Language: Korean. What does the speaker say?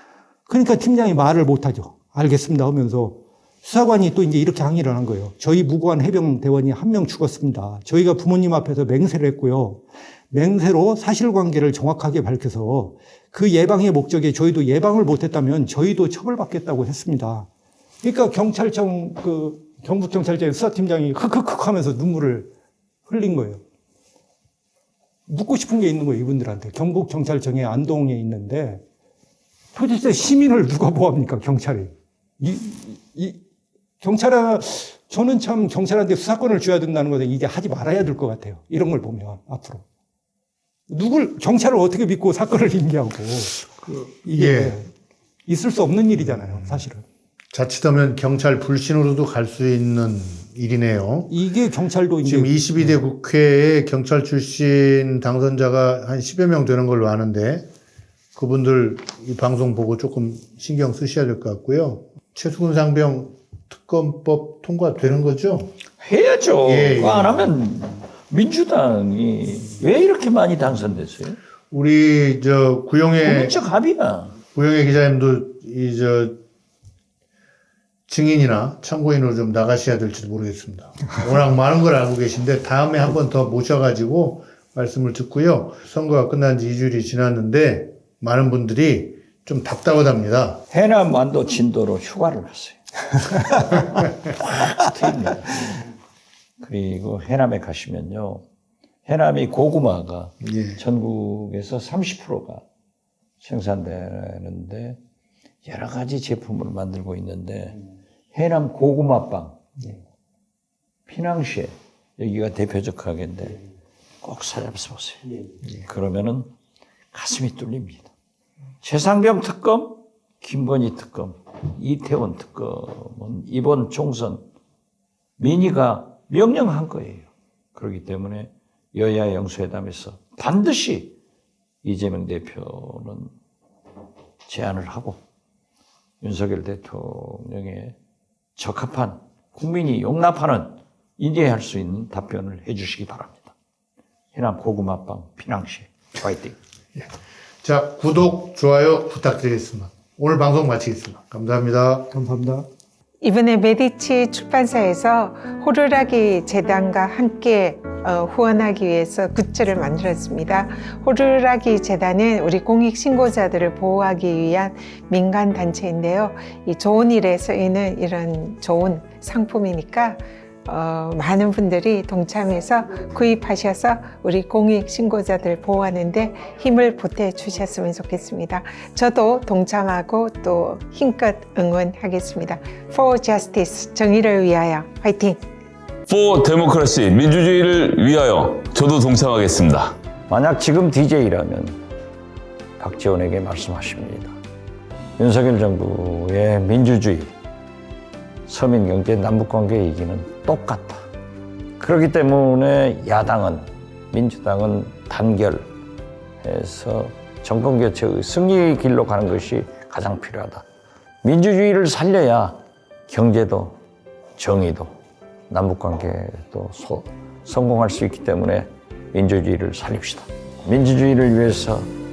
그러니까 팀장이 말을 못하죠. 알겠습니다 하면서 수사관이 또 이제 이렇게 항의를 한 거예요. 저희 무고한 해병 대원이 한 명 죽었습니다. 저희가 부모님 앞에서 맹세를 했고요. 맹세로 사실관계를 정확하게 밝혀서 그 예방의 목적에 저희도 예방을 못했다면 저희도 처벌받겠다고 했습니다. 그러니까 경찰청 그 경북경찰청 수사팀장이 흑흑흑 하면서 눈물을 흘린 거예요. 묻고 싶은 게 있는 거예요, 이분들한테. 경북 경찰청에 안동에 있는데 도대체 시민을 누가 보호합니까, 경찰이? 이, 이, 경찰아, 저는 참 경찰한테 수사권을 줘야 된다는 것은 이제 하지 말아야 될 것 같아요. 이런 걸 보면, 앞으로. 누굴, 경찰을 어떻게 믿고 사건을 인계하고. 이게 예. 있을 수 없는 일이잖아요, 사실은. 자칫하면 경찰 불신으로도 갈 수 있는 일이네요. 이게 경찰도 지금 22대 국회에 경찰 출신 당선자가 한 10여 명 되는 걸로 아는데 그분들 이 방송 보고 조금 신경 쓰셔야 될 것 같고요. 최수근 상병 특검법 통과되는 거죠? 해야죠. 예, 예. 안 하면 민주당이 왜 이렇게 많이 당선됐어요? 우리 저 국민적 합의야. 구용의 기자님도 이저 증인이나 참고인으로 좀 나가셔야 될지도 모르겠습니다. 워낙 많은 걸 알고 계신데 다음에 한 번 더 모셔가지고 말씀을 듣고요. 선거가 끝난 지 2주일이 지났는데 많은 분들이 좀 답답하답니다. 해남 완도 진도로 휴가를 갔어요. 트입니다. 그리고 해남에 가시면요. 해남이 고구마가 예. 전국에서 30%가 생산되는데 여러 가지 제품을 만들고 있는데 해남 고구마빵 피낭시에 여기가 대표적 가게인데 꼭 찾아서 보세요. 그러면은 가슴이 뚫립니다. 최상병 특검, 김건희 특검, 이태원 특검은 이번 총선 민의가 명령한 거예요. 그렇기 때문에 여야 영수회담에서 반드시 이재명 대표는 제안을 하고 윤석열 대통령의 적합한 국민이 용납하는 인정할 수 있는 답변을 해주시기 바랍니다. 해남 고구마빵 피낭시 화이팅. 자, 구독, 좋아요 부탁드리겠습니다. 오늘 방송 마치겠습니다. 감사합니다. 감사합니다. 이번에 메디치 출판사에서 호루라기 재단과 함께 어, 후원하기 위해서 굿즈를 만들었습니다. 호루라기 재단은 우리 공익 신고자들을 보호하기 위한 민간 단체인데요. 이 좋은 일에 쓰이는 이런 좋은 상품이니까 어, 많은 분들이 동참해서 구입하셔서 우리 공익 신고자들 보호하는데 힘을 보태 주셨으면 좋겠습니다. 저도 동참하고 또 힘껏 응원하겠습니다. For Justice 정의를 위하여 화이팅! 포 데모크라시 민주주의를 위하여 저도 동참하겠습니다. 만약 지금 DJ라면 박지원에게 말씀하십니다. 윤석열 정부의 민주주의, 서민 경제, 남북 관계 얘기는 똑같다. 그렇기 때문에 야당은 민주당은 단결해서 정권 교체의 승리의 길로 가는 것이 가장 필요하다. 민주주의를 살려야 경제도 정의도 남북 관계도 소- 성공할 수 있기 때문에 민주주의를 살립시다. 민주주의를 위해서